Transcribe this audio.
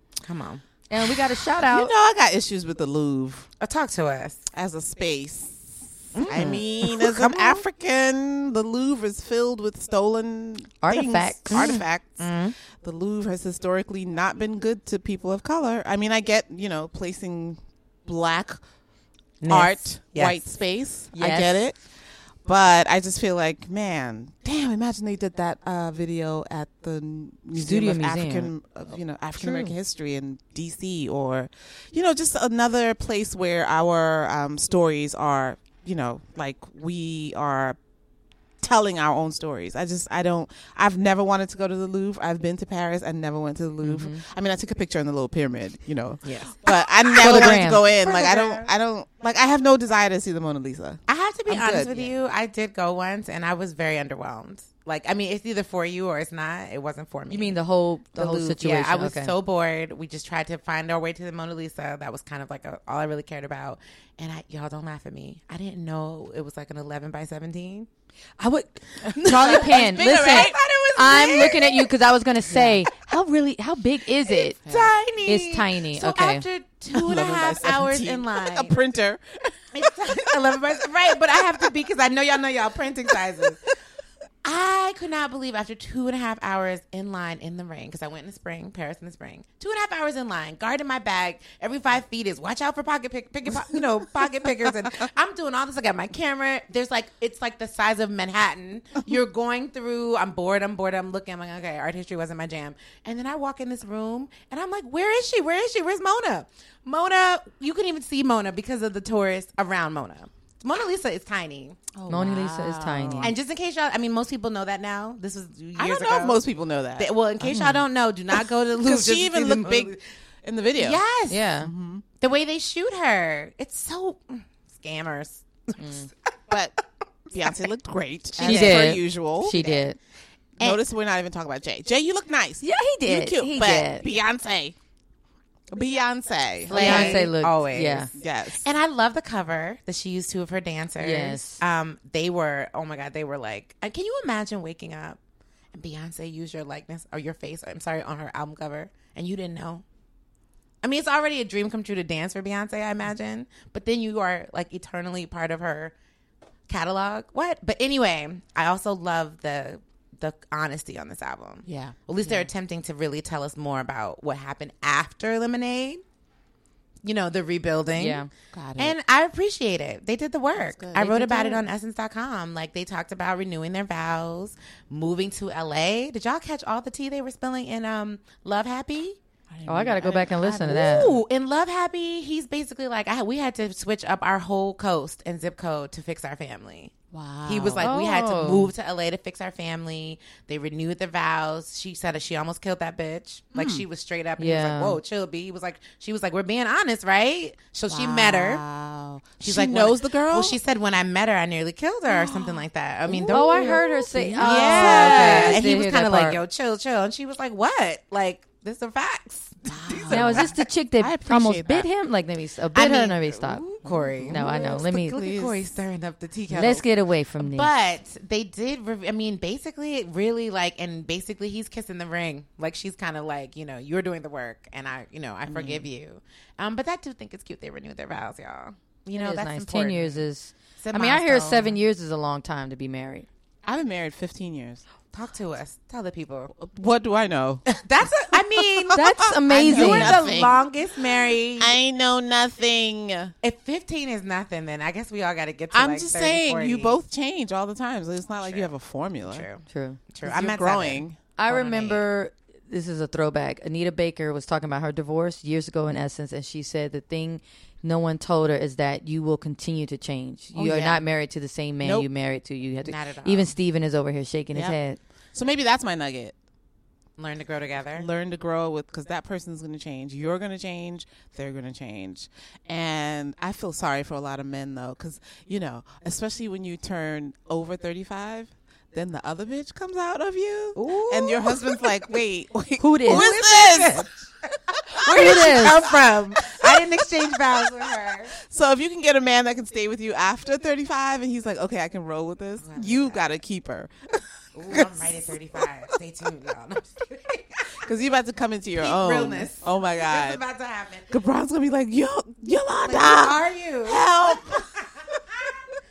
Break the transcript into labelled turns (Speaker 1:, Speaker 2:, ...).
Speaker 1: Come on.
Speaker 2: and we got a shout out.
Speaker 3: You know, I got issues with the Louvre
Speaker 1: Oh, talk to us.
Speaker 3: as a space. Mm. I mean, as an African, the Louvre is filled with stolen things,
Speaker 2: Artifacts.
Speaker 3: artifacts. The Louvre has historically not been good to people of color. I mean, I get you know placing black art,
Speaker 1: Yes.
Speaker 3: white space. I get it. But I just feel like, man, damn! Imagine they did that uh, video at the Museum
Speaker 2: Studio
Speaker 3: of
Speaker 2: Museum.
Speaker 3: African, of, you know, African American history in D.C. or, you know, just another place where our um, stories are, you know, like we are telling our own stories. I just, I don't, I've never wanted to go to the Louvre. I've been to Paris. I never went to the Louvre. Mm-hmm. I mean, I took a picture in the little pyramid, you know,
Speaker 1: Yes.
Speaker 3: but I never wanted
Speaker 2: gram.
Speaker 3: to go in.
Speaker 1: For
Speaker 3: Like, I don't. I don't, like, I have no desire to see the Mona Lisa.
Speaker 1: I have to be
Speaker 3: I'm
Speaker 1: honest
Speaker 3: good,
Speaker 1: with
Speaker 3: yeah.
Speaker 1: you. I did go once, and I was very underwhelmed. Like, I mean, it's either for you or it's not. It wasn't for me.
Speaker 2: You mean the whole the, whole
Speaker 1: Louvre.
Speaker 2: situation?
Speaker 1: Yeah, I was
Speaker 2: Okay.
Speaker 1: so bored. We just tried to find our way to the Mona Lisa. That was kind of like a, all I really cared about. And I, y'all don't laugh at me. I didn't know it was like an 11 by 17.
Speaker 2: I would Charli Penn.
Speaker 1: bigger,
Speaker 2: listen,
Speaker 1: right? I thought it was
Speaker 2: I'm
Speaker 1: big.
Speaker 2: looking at you because I was going to say how really how big is it?
Speaker 1: Tiny.
Speaker 2: It's tiny.
Speaker 1: So
Speaker 2: Okay.
Speaker 1: after two and a
Speaker 3: 11 by
Speaker 1: half hours in line,
Speaker 3: a printer.
Speaker 1: It's 11 by right, but I have to be because I know y'all know y'all printing sizes. I could not believe after two and a half hours in line in the rain because I went in the spring, Paris in the spring. Two and a half hours in line, guarding my bag. Every five feet is watch out for pocket pick, pick you know, pocket pickers, and I'm doing all this. I got my camera. There's like it's like the size of Manhattan. You're going through. I'm bored. I'm bored. I'm looking. I'm like, okay, art history wasn't my jam. And then I walk in this room, and I'm like, where is she? Where is she? Where's Mona? Mona, you couldn't even see Mona because of the tourists around Mona. Mona Lisa is tiny.
Speaker 2: Mona Lisa is tiny.
Speaker 1: And just in case y'all, I mean, most people know that now. This was years
Speaker 3: I don't know
Speaker 1: ago.
Speaker 3: if most people know that.
Speaker 1: They- well, in case y'all don't know, do not go to the Louvre.
Speaker 3: Because she even looked big in the video.
Speaker 1: Yes.
Speaker 2: yeah.
Speaker 1: The way they shoot her, it's so mm, scammers.
Speaker 3: But Beyonce looked great.
Speaker 2: She
Speaker 3: as Per
Speaker 2: did.
Speaker 3: usual.
Speaker 2: She did.
Speaker 3: Notice we're not even talking about Jay. Jay, you look nice.
Speaker 2: Yeah, he did.
Speaker 3: You
Speaker 2: did.
Speaker 3: cute.
Speaker 2: He
Speaker 3: but
Speaker 2: did.
Speaker 3: Beyonce. Beyonce.
Speaker 2: Beyonce looked.
Speaker 1: always.
Speaker 2: Yeah.
Speaker 3: Yes.
Speaker 1: And I love the cover that she used two of her dancers.
Speaker 2: Yes.
Speaker 1: Um, they were, oh my God, they were like, can you imagine waking up and Beyonce used your likeness or your face, I'm sorry, on her album cover and you didn't know? I mean, it's already a dream come true to dance for Beyonce, I imagine. But then you are like eternally part of her catalog. What? But anyway, I also love the the honesty on this album.
Speaker 3: Yeah.
Speaker 1: At least they're attempting to really tell us more about what happened after Lemonade. You know, the rebuilding.
Speaker 2: Yeah.
Speaker 3: Got it.
Speaker 1: And I appreciate it. They did the work. I
Speaker 3: They
Speaker 1: wrote about
Speaker 3: the
Speaker 1: it on essence.com. Like they talked about renewing their vows, moving to LA. Did y'all catch all the tea they were spilling in um Love Happy?
Speaker 2: Oh, I got to go back and listen to that.
Speaker 1: Ooh, in Love Happy, he's basically like, I, we had to switch up our whole coast and zip code to fix our family.
Speaker 3: Wow.
Speaker 1: He was like, we had to
Speaker 2: Oh.
Speaker 1: move to LA to fix our family. They renewed their vows. She said that she almost killed that bitch. Like she was straight up. And He was
Speaker 2: Yeah.
Speaker 1: like, whoa, chill, B. He was like, she was like, we're being honest, right? So she met her.
Speaker 3: Wow.
Speaker 1: She's
Speaker 3: she
Speaker 1: like,
Speaker 3: knows the girl.
Speaker 1: Well, she said when I met her, I nearly killed her or something like that. I mean,
Speaker 2: Oh, I heard her say. Oh,
Speaker 1: yeah.
Speaker 2: okay.
Speaker 1: And he was kind of like, yo, chill, chill. And she was like, what? Like, this are facts.
Speaker 2: Now is this the chick that almost bit him? Like let me uh, bit her. Let me stop.
Speaker 1: Ooh, Cori.
Speaker 2: No, I know. Let me.
Speaker 1: Look at Cori stirring up the tea kettle.
Speaker 2: Let's get away from this.
Speaker 1: But they did. Re- I mean, basically, it really like, and basically, he's kissing the ring. Like she's kind of like, you know, you're doing the work, and I, you know, I forgive you. Um, but I do think it's cute they renewed their vows, y'all. You know, that's
Speaker 2: nice.
Speaker 1: important.
Speaker 2: Ten years is.
Speaker 1: I a
Speaker 2: I mean, I hear seven years is a long time to be married.
Speaker 3: I've been married 15 years.
Speaker 1: Talk to us. Tell the people.
Speaker 3: What do I know?
Speaker 1: That's. A, I mean,
Speaker 2: That's amazing.
Speaker 1: you were the longest married.
Speaker 3: I know nothing.
Speaker 1: if 15 is nothing, then I guess we all got to get to
Speaker 3: I'm
Speaker 1: like
Speaker 3: just
Speaker 1: 30,
Speaker 3: saying,
Speaker 1: 40.
Speaker 3: you both change all the time. So it's not like
Speaker 1: True.
Speaker 3: you have a formula.
Speaker 1: True.
Speaker 2: True.
Speaker 1: True.
Speaker 3: 'Cause
Speaker 1: I'm
Speaker 3: you're
Speaker 1: at
Speaker 3: growing.
Speaker 2: I remember this is a throwback. Anita Baker was talking about her divorce years ago in Essence, and she said the thing no one told her is that you will continue to change.
Speaker 3: Oh,
Speaker 2: You are not married to the same man
Speaker 3: Nope.
Speaker 2: you married to. You had to.
Speaker 1: Not at all.
Speaker 2: Even Steven is over here shaking his head.
Speaker 3: So maybe that's my nugget.
Speaker 1: Learn to grow together.
Speaker 3: Learn to grow with because that person's going to change. You're going to change. They're going to change. And I feel sorry for a lot of men though, because you know, especially when you turn over 35. Then the other bitch comes out of you, and your husband's like, "Wait, wait
Speaker 2: Who this?
Speaker 3: Who is this?"
Speaker 1: Where did she
Speaker 2: this?
Speaker 1: come from? I didn't exchange vows with her.
Speaker 3: So if you can get a man that can stay with you after 35, and he's like, "Okay, I can roll with this," oh
Speaker 1: Love
Speaker 3: you
Speaker 1: that.
Speaker 3: got to keep her
Speaker 1: Ooh, I'm right at 35. Stay tuned, y'all. No, I'm just kidding.
Speaker 3: because you're about to come into your
Speaker 1: Peak
Speaker 3: own.
Speaker 1: realness.
Speaker 3: Oh my
Speaker 1: It's
Speaker 3: god,
Speaker 1: about to happen.
Speaker 3: Gabron's gonna be like, "Yo, Yolanda,
Speaker 1: Like, are you?
Speaker 3: help!"